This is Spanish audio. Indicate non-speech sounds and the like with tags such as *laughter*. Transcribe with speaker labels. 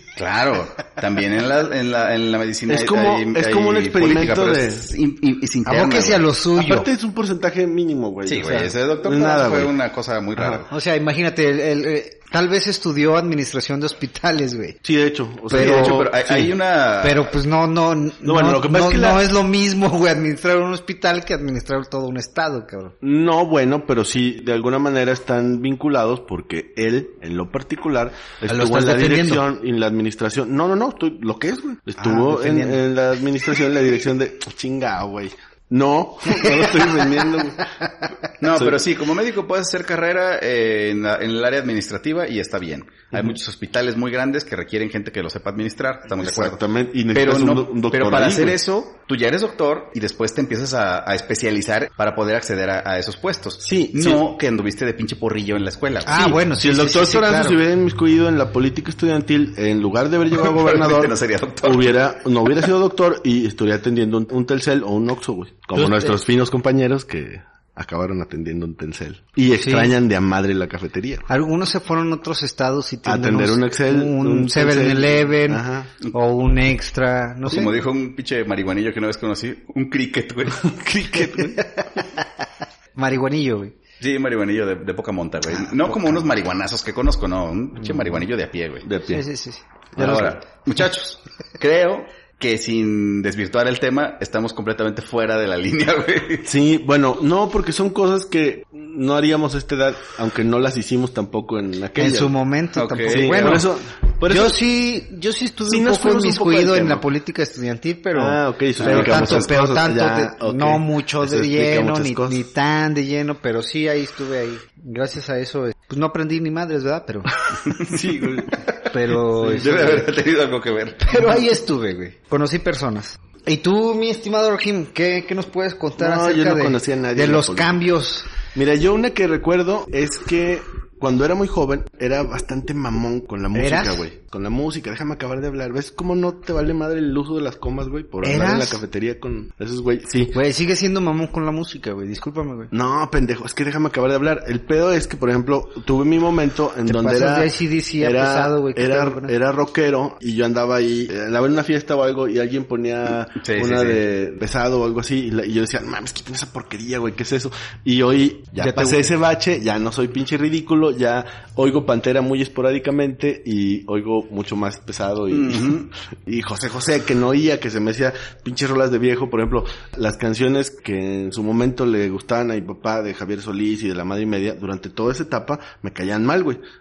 Speaker 1: Claro, también en la, en la, en la medicina
Speaker 2: Es
Speaker 1: hay-
Speaker 2: como-
Speaker 1: hay-
Speaker 2: es
Speaker 1: hay
Speaker 2: como un experimento
Speaker 1: pero
Speaker 2: de-
Speaker 1: es in- in- es interna,
Speaker 3: Abóquese a
Speaker 1: güey.
Speaker 3: lo suyo.
Speaker 2: Aparte es un porcentaje mínimo, güey.
Speaker 1: Sí,
Speaker 2: o
Speaker 1: güey,
Speaker 2: sea,
Speaker 1: ese doctor
Speaker 2: no es
Speaker 1: Toranzo
Speaker 2: nada,
Speaker 1: fue
Speaker 2: güey.
Speaker 1: una cosa muy rara.
Speaker 3: O sea, imagínate, el- el- eh, tal vez estudió administración de hospitales, güey.
Speaker 2: Sí, de hecho. O sea,
Speaker 1: Sí,
Speaker 3: Pero-
Speaker 1: de hecho, pero hay,
Speaker 2: sí.
Speaker 1: hay una...
Speaker 3: Pero pues no, no, no,
Speaker 2: Ah. bueno, lo que pasa
Speaker 3: no-
Speaker 2: es que la-
Speaker 3: no es lo mismo, güey, administrar un hospital que administrar todo un estado, cabrón.
Speaker 2: No, bueno, pero sí, de alguna manera están vinculados porque él, en lo particular, estuvo
Speaker 3: Ah, estás
Speaker 2: en la
Speaker 3: defendiendo. Ah,
Speaker 2: dirección y en la administración. No, no, no, estoy- lo que es, güey. Estuvo en,
Speaker 3: defendiendo.
Speaker 2: en la administración, en la dirección de chinga, güey. No, *laughs* no lo estoy defendiendo, güey.
Speaker 1: No,
Speaker 2: Sí.
Speaker 1: pero sí, como médico puedes hacer carrera eh, en, la- en el área administrativa y está bien. Hay muchos hospitales muy grandes que requieren gente que lo sepa administrar, estamos de acuerdo.
Speaker 2: Exactamente, y
Speaker 1: Pero,
Speaker 2: necesitas
Speaker 1: no,
Speaker 2: un, do- un doctor
Speaker 1: pero para
Speaker 2: ahí,
Speaker 1: hacer
Speaker 2: güey.
Speaker 1: eso, tú ya eres doctor y después te empiezas a, a especializar para poder acceder a, a esos puestos.
Speaker 2: Sí,
Speaker 1: No que anduviste de pinche porrillo en la escuela. güey.
Speaker 3: Ah, bueno, sí,
Speaker 2: si el
Speaker 3: sí,
Speaker 2: doctor
Speaker 3: sí, sí,
Speaker 2: Toranzo
Speaker 3: claro.
Speaker 2: se hubiera inmiscuido en la política estudiantil, en lugar de haber llegado a
Speaker 1: *laughs* Probablemente
Speaker 2: gobernador,
Speaker 1: no sería doctor.
Speaker 2: hubiera, no hubiera sido doctor y estaría atendiendo un, un Telcel o un Oxxo, güey. Como
Speaker 3: Pues,
Speaker 2: nuestros finos compañeros que acabaron atendiendo un Telcel. Y extrañan de a madre la cafetería.
Speaker 3: Algunos se fueron a otros estados y tienen
Speaker 2: Atender
Speaker 3: unos-
Speaker 2: un Excel, un
Speaker 3: un 7
Speaker 2: Excel.
Speaker 3: Eleven
Speaker 2: Ajá.
Speaker 3: o un extra, no sé.
Speaker 1: Como dijo un pinche marihuanillo que una vez conocí, un cricket,
Speaker 2: *laughs*
Speaker 1: güey. Un cricket, güey.
Speaker 3: Marihuanillo, güey.
Speaker 1: Sí, marihuanillo de, de poca monta, güey.
Speaker 2: Ah,
Speaker 1: No como unos marihuanazos que conozco, no. Un pinche marihuanillo de a pie, güey.
Speaker 2: De pie.
Speaker 3: Sí, sí, sí, sí. De los-
Speaker 1: Ahora,
Speaker 3: *laughs*
Speaker 1: muchachos, creo que sin desvirtuar el tema, estamos completamente fuera de la línea, *laughs* güey.
Speaker 2: Sí, bueno, no, porque son cosas que no haríamos a esta edad, aunque no las hicimos tampoco en aquella.
Speaker 3: en su momento
Speaker 1: Ok.
Speaker 3: tampoco.
Speaker 2: Sí,
Speaker 3: bueno,
Speaker 2: por eso, por
Speaker 3: yo
Speaker 2: eso-
Speaker 3: sí, yo sí estuve
Speaker 2: Sí,
Speaker 3: un
Speaker 2: nos
Speaker 3: poco
Speaker 2: fuimos un poco del
Speaker 3: inmiscuido en
Speaker 2: tema.
Speaker 3: la política estudiantil, pero,
Speaker 2: Ah, ok, eso
Speaker 3: pero
Speaker 2: explica
Speaker 3: tanto,
Speaker 2: muchas
Speaker 3: pero
Speaker 2: cosas,
Speaker 3: tanto
Speaker 2: ya,
Speaker 3: de-
Speaker 2: ok.
Speaker 3: no mucho
Speaker 2: Eso
Speaker 3: de
Speaker 2: explica
Speaker 3: lleno,
Speaker 2: muchas
Speaker 3: ni,
Speaker 2: cosas.
Speaker 3: ni tan de lleno, pero sí ahí estuve ahí. Gracias a eso, eh, pues no aprendí ni madres, ¿verdad? Pero,
Speaker 2: sí, güey.
Speaker 3: pero, este,
Speaker 1: Debe haber tenido algo que ver.
Speaker 3: pero ahí estuve, güey. Conocí personas. Y tú, mi estimado Rojim, ¿qué, qué nos puedes contar
Speaker 2: No, yo
Speaker 3: acerca
Speaker 2: no
Speaker 3: de,
Speaker 2: conocí a nadie
Speaker 3: de
Speaker 2: en la
Speaker 3: los
Speaker 2: política.
Speaker 3: cambios?
Speaker 2: Mira, yo una que recuerdo es que cuando era muy joven era bastante mamón con la música,
Speaker 3: ¿Eras?
Speaker 2: güey. Con la música, déjame acabar de hablar. ¿Ves cómo no te vale madre el uso de las comas, güey? Por andar en la
Speaker 3: ¿Eras?
Speaker 2: cafetería con esos güey. Sí.
Speaker 3: Güey, sigue siendo mamón con la música, güey. Discúlpame, güey.
Speaker 2: No, pendejo, es que déjame acabar de hablar. El pedo es que, por ejemplo, tuve mi momento en
Speaker 3: Te
Speaker 2: donde
Speaker 3: pasas
Speaker 2: era,
Speaker 3: de AC/DC a
Speaker 2: era,
Speaker 3: pesado, güey, ¿qué
Speaker 2: era,
Speaker 3: pedo con eso?
Speaker 2: era rockero y yo andaba ahí, eh, andaba en una fiesta o algo y alguien ponía
Speaker 1: Sí,
Speaker 2: una
Speaker 1: sí, sí.
Speaker 2: de pesado o algo así y, la- y yo decía, mames, quiten esa porquería, güey, ¿qué es eso? Y hoy
Speaker 3: Ya
Speaker 2: ya,
Speaker 3: te
Speaker 2: pasé
Speaker 3: gu-
Speaker 2: ese bache, ya no soy pinche ridículo, ya oigo Pantera muy esporádicamente y oigo mucho más pesado y,
Speaker 1: Ujú.
Speaker 2: *laughs* y José José, que no oía, que se me hacía pinches rolas de viejo, por ejemplo, las canciones que en su momento le gustaban a mi papá de Javier Solís y de la madre y media, durante toda esa etapa me caían mal, güey.